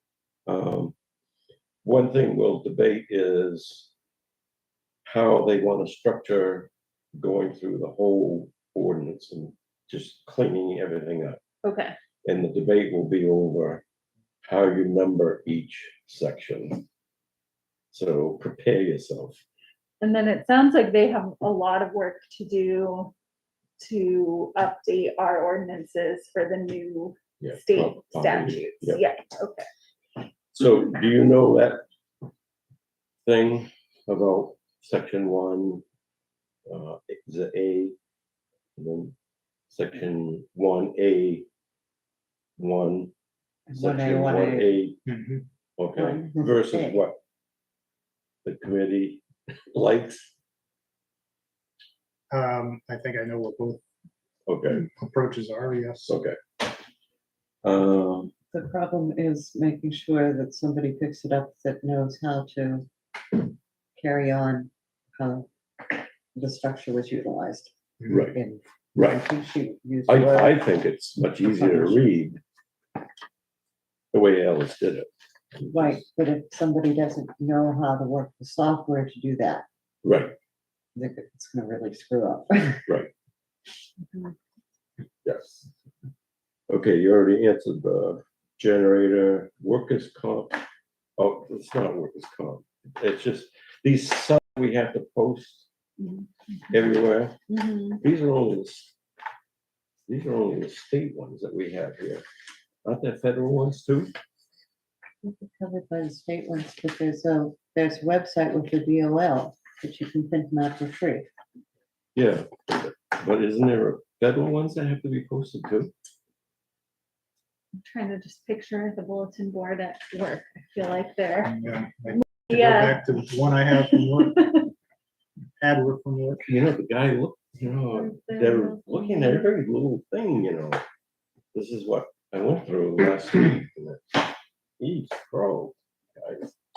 Um, one thing we'll debate is how they want to structure going through the whole ordinance and just cleaning everything up. okay, And the debate will be over how you number each section. So prepare yourself. and then it sounds like they have a lot of work to do to update our ordinances for the new Yeah, state prob- probably, statutes, yeah. yeah, okay. So do you know that thing about section one? Uh, is it A? and Then section one A. One. One A, section one A. Mhm. A, Okay, One versus A. what? The committee likes, Um, I think I know what both okay, approaches are, yes. okay. Um, The problem is making sure that somebody picks it up that knows how to carry on how the structure was utilized. right, And I right. think she used. I, the word- I think it's much easier to read. The way Alice did it. Right, but if somebody doesn't know how to work the software to do that, Right. then it's gonna really screw up. Yes. Okay, you already answered the generator, workers' comp. Oh, it's not workers' comp. It's just these signs we have to post Mhm. everywhere. Mhm. These are only, the s- these are only the state ones that we have here. Aren't there federal ones too? Covered by the state ones, but there's a, there's a website with the DOL that you can print them out for free. Yeah, but isn't there federal ones that have to be posted too? I'm Trying to just picture the bulletin board at work, I feel like they're, And, um, I Mm-hmm. go yeah, Back to one I have from work. Had work from work. You know, the guy looked, you know, they're looking at every little thing, you know. This is what I went through last week. and it- Eesh, bro. guys.